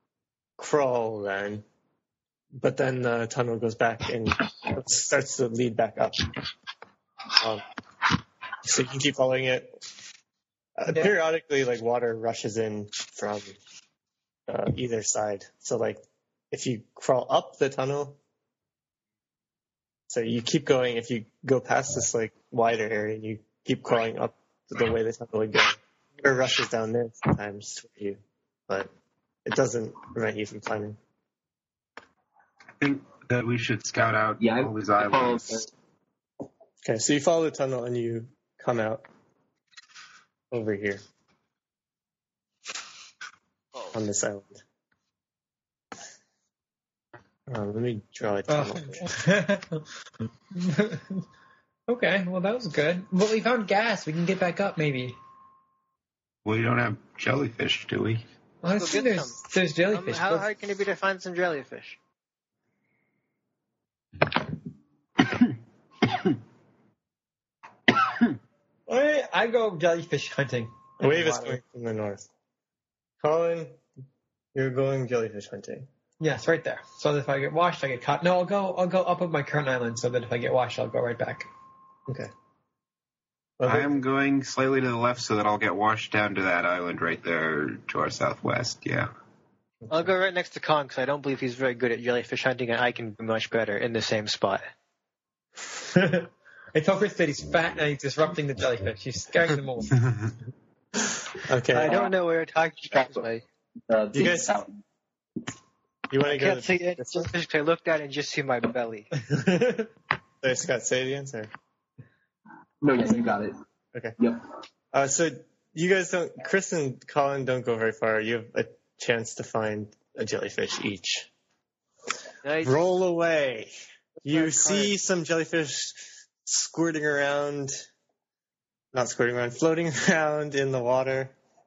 crawl then. But then the tunnel goes back and starts to lead back up. Um, so you can keep following it. Uh, Yeah. Periodically, like water rushes in from uh, either side. So like if you crawl up the tunnel, so you keep going. If you go past this like wider area, you keep crawling up the way the tunnel would go. Water rushes down there sometimes toward you, but it doesn't prevent you from climbing. I think that we should scout out Yeah, I- uh, all these I follow islands. Okay, so you follow the tunnel and you come out over here on this island. Um, let me draw a Oh. tunnel. okay, well that was good. Well, we found gas. We can get back up, maybe. We don't have jellyfish, do we? Well, I Let's go get see there's there's Um, jellyfish. how but- hard can it be to find some jellyfish? I, I go jellyfish hunting. in Wave the is water. going from the north. Colin, you're going jellyfish hunting. Yes, right there. So that if I get washed, I get caught. No, I'll go. I'll go up of my current island, so that if I get washed, I'll go right back. Okay. I Okay. am going slightly to the left so that I'll get washed down to that island right there to our southwest. Yeah. I'll go right next to Kong because I don't believe he's very good at jellyfish hunting, and I can be much better in the same spot. I tell Chris that he's fat and he's disrupting the jellyfish. He's scaring them all. I okay. don't know what you're talking about. but Uh, You guys- You want I to go? can't see it jellyfish 'cause I looked at it and just see my belly. To... Sorry, Scott, say the answer. no, yeah, you got it. Okay. Yep. Uh, so you guys don't, Chris and Colin don't go very far. You have a chance to find a jellyfish each. Nice. Roll away. You Right, see some jellyfish squirting around, not squirting around, floating around in the water.